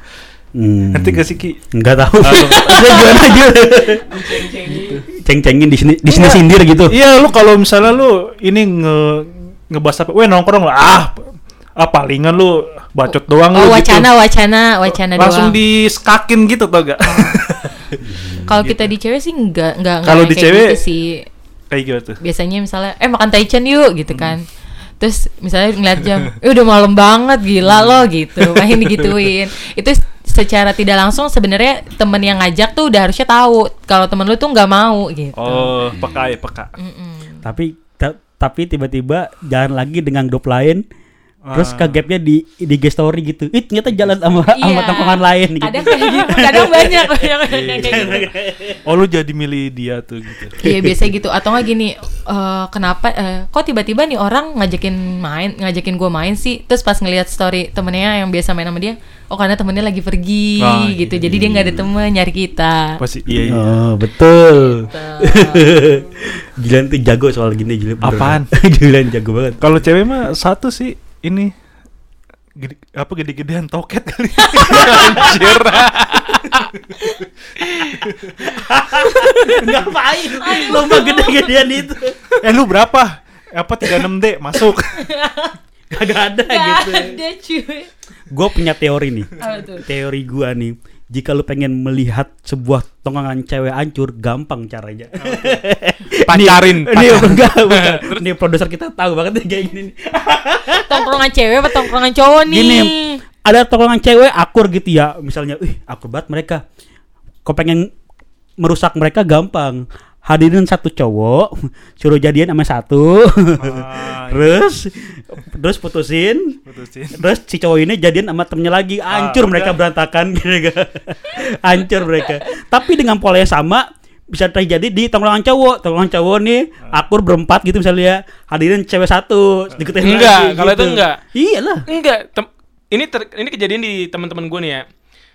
Hmm. Nanti gak sih Ki? Enggak tahu. Saya gimana aja. Ceng-cengin di sini di sini sindir gitu. Iya, lu kalau misalnya lu ini nge ngebahas apa, weh nongkrong lah, ah, ah palingan lu bacot doang oh lu wacana gitu. wacana wacana Langsung doang diskakin gitu tau gak? kalau kita di cewek sih nggak nggak nggak Kalau di kayak cewek- gitu sih Kayak gitu tuh. biasanya misalnya eh makan taichan yuk gitu kan terus misalnya ngeliat jam eh udah malam banget gila lo gitu main digituin itu secara tidak langsung sebenarnya temen yang ngajak tuh udah harusnya tahu kalau temen lu tuh nggak mau gitu Oh, peka ya, peka. Mm-mm. Tapi ta- tapi tiba-tiba jalan lagi dengan grup lain. Terus ke gapnya di di story gitu. Ih, ternyata jalan sama sama Iya. tongkongan lain gitu. kadang kayak gitu kadang banyak banyak yang kayak gitu Oh, lu jadi milih dia tuh gitu. Iya biasa gitu atau nggak gini eh, kenapa eh, kok tiba-tiba nih orang ngajakin main ngajakin gue main sih terus pas ngelihat story temennya yang biasa main sama dia oh karena temennya lagi pergi Ah, gitu jadi dia nggak ada temen nyari kita Pasti iya iya. Oh, betul. Julian tuh jago soal gini bener. Apaan? Julian jago banget. Kalau cewek mah satu sih ini gede, apa gede-gedean toket kali. Anjir. Ngapain? Lomba gede-gedean itu. eh lu berapa? Apa 36D masuk? Kagak ada Gak gitu. ada cuy. Gue punya teori nih. Teori gua nih. Jika lu pengen melihat sebuah tongkongan cewek hancur, gampang caranya. Pacarin, Ini pacarin. enggak, bukan. Ini produser kita tahu banget nih kayak gini. nih. Tongkrongan cewek apa tongkrongan cowok nih? Gini, ada tongkongan cewek akur gitu ya. Misalnya, ih akur banget mereka. Kau pengen merusak mereka gampang. Hadirin satu cowok, suruh jadian sama satu, Ah, terus terus putusin, Putusin. terus si cowok ini jadian sama temennya lagi, hancur Ah, mereka udah. berantakan, gitu kan. hancur mereka. Tapi dengan pola yang sama bisa terjadi di tongkrongan cowok, tongkrongan cowok nih akur berempat gitu misalnya, hadirin cewek satu, sedikit Enggak, kalau itu enggak. Iyalah. Enggak, tem- ini ter- ini kejadian di teman-teman gue nih ya.